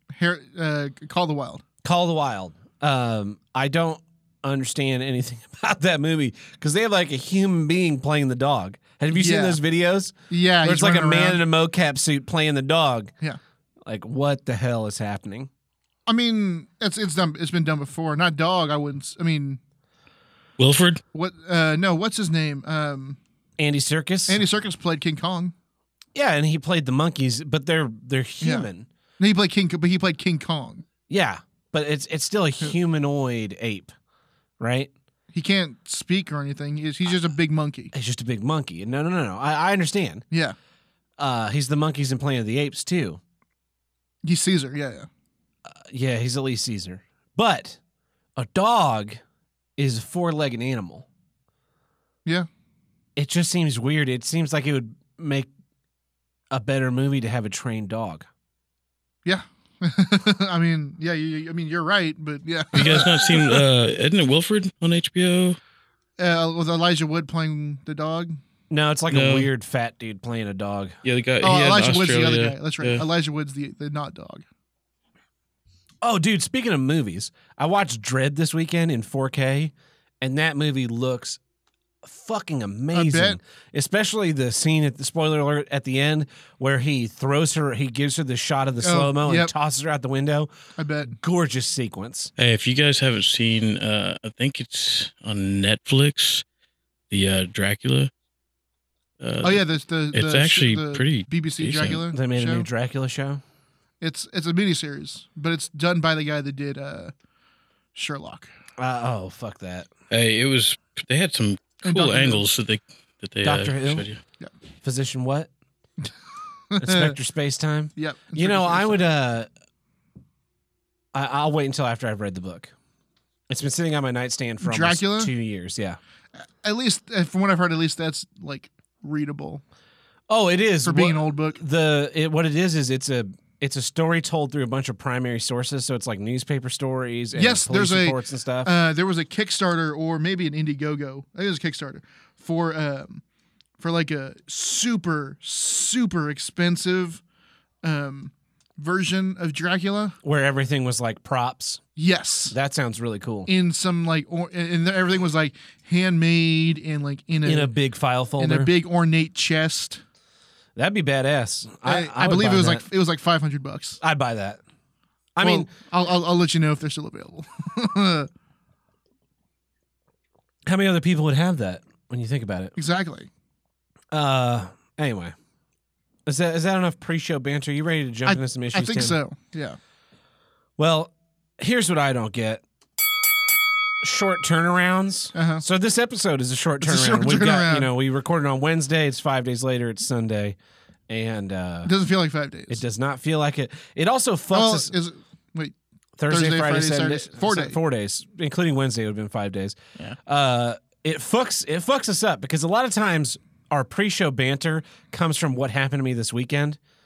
Her- uh, Call the Wild. Call of the Wild. Um I don't understand anything about that movie cuz they have like a human being playing the dog. Have you seen Yeah. those videos? Yeah, Where he's it's like a running man around. in a mocap suit playing the dog. Yeah. Like what the hell is happening? I mean, it's it's done. It's been done before. Not dog. I wouldn't. s- I mean, Wilford? what? Uh, no. What's his name? Um, Andy Circus. Andy Serkis played King Kong. Yeah, and he played the monkeys, but they're they're human. No, he played King, but he played King Kong. Yeah, but it's it's still a humanoid ape, right? He can't speak or anything. He's, he's just a big monkey. He's just a big monkey. No, no, no, no. I, I understand. Yeah, Uh, he's the monkeys in Planet of the Apes too. he's Caesar. Yeah, yeah. Uh, yeah, he's at least Caesar. But a dog is a four-legged animal. Yeah. It just seems weird. It seems like it would make a better movie to have a trained dog. I mean, yeah. You, you- I mean, you're right, but yeah. You guys not seen, uh, isn't it Wilford on HBO? Uh, with Elijah Wood playing the dog. No, it's like a No. weird fat dude playing a dog. Yeah, the guy. Oh, he had Elijah Wood's the other Australia. guy. That's right. Yeah. Elijah Wood's the the not dog. Oh, dude, speaking of movies, I watched Dread this weekend in 4K, and that movie looks fucking amazing. Especially the scene at the spoiler alert at the end where he throws her, he gives her the shot of the Oh, slow mo yep. and tosses her out the window. I bet. Gorgeous sequence. Hey, if you guys haven't seen, uh, I think it's on Netflix, the uh, Dracula. Uh, Oh yeah, the the, the it's actually the pretty BBC decent. Dracula. They made show. a new Dracula show. It's it's a miniseries, but it's done by the guy that did uh, Sherlock. Uh, oh, fuck that. Hey, it was. They had some And cool Doctor Who. angles that they that they Doctor uh, Who? showed you. Physician what? Inspector Space Time? Yep. You know, I would. uh I, I'll wait until after I've read the book. It's been sitting on my nightstand for almost Dracula? two years. Yeah. At least, uh, from what I've heard, at least that's like readable Oh, it is for being What- an old book. the it, what it is is it's a it's a story told through a bunch of primary sources. So it's like newspaper stories and Yes, police there's a- reports and stuff. Uh, there was a Kickstarter or maybe an Indiegogo. I think it was a Kickstarter for um, for like a super super expensive um version of Dracula. where everything was like props. Yes. That sounds really cool. In some like or and everything was like handmade and like in a In a big file in folder. a big ornate chest. That'd be badass. I, I, I would believe buy it was that. like it was like five hundred bucks. I'd buy that. I Well, mean, I'll, I'll I'll let you know if they're still available. how many other people would have that when you think about it? exactly. Uh, anyway, is that is that enough pre-show banter? You ready to jump into some issues? I think Tim? so. Yeah. Well, here's what I don't get: short turnarounds. Uh huh. So this episode is a short It's turnaround. a short We've got you turnaround. know we recorded on Wednesday. It's five days later. It's Sunday, and uh, It doesn't feel like five days. it does not feel like it. It also fucks Well, us is it, wait. Thursday, Thursday, Friday, Friday, Saturday, Saturday. Four Sa- days. four days, including Wednesday would have been five days. Yeah. Uh, it fucks it fucks us up because a lot of times our pre-show banter comes from what happened to me this weekend.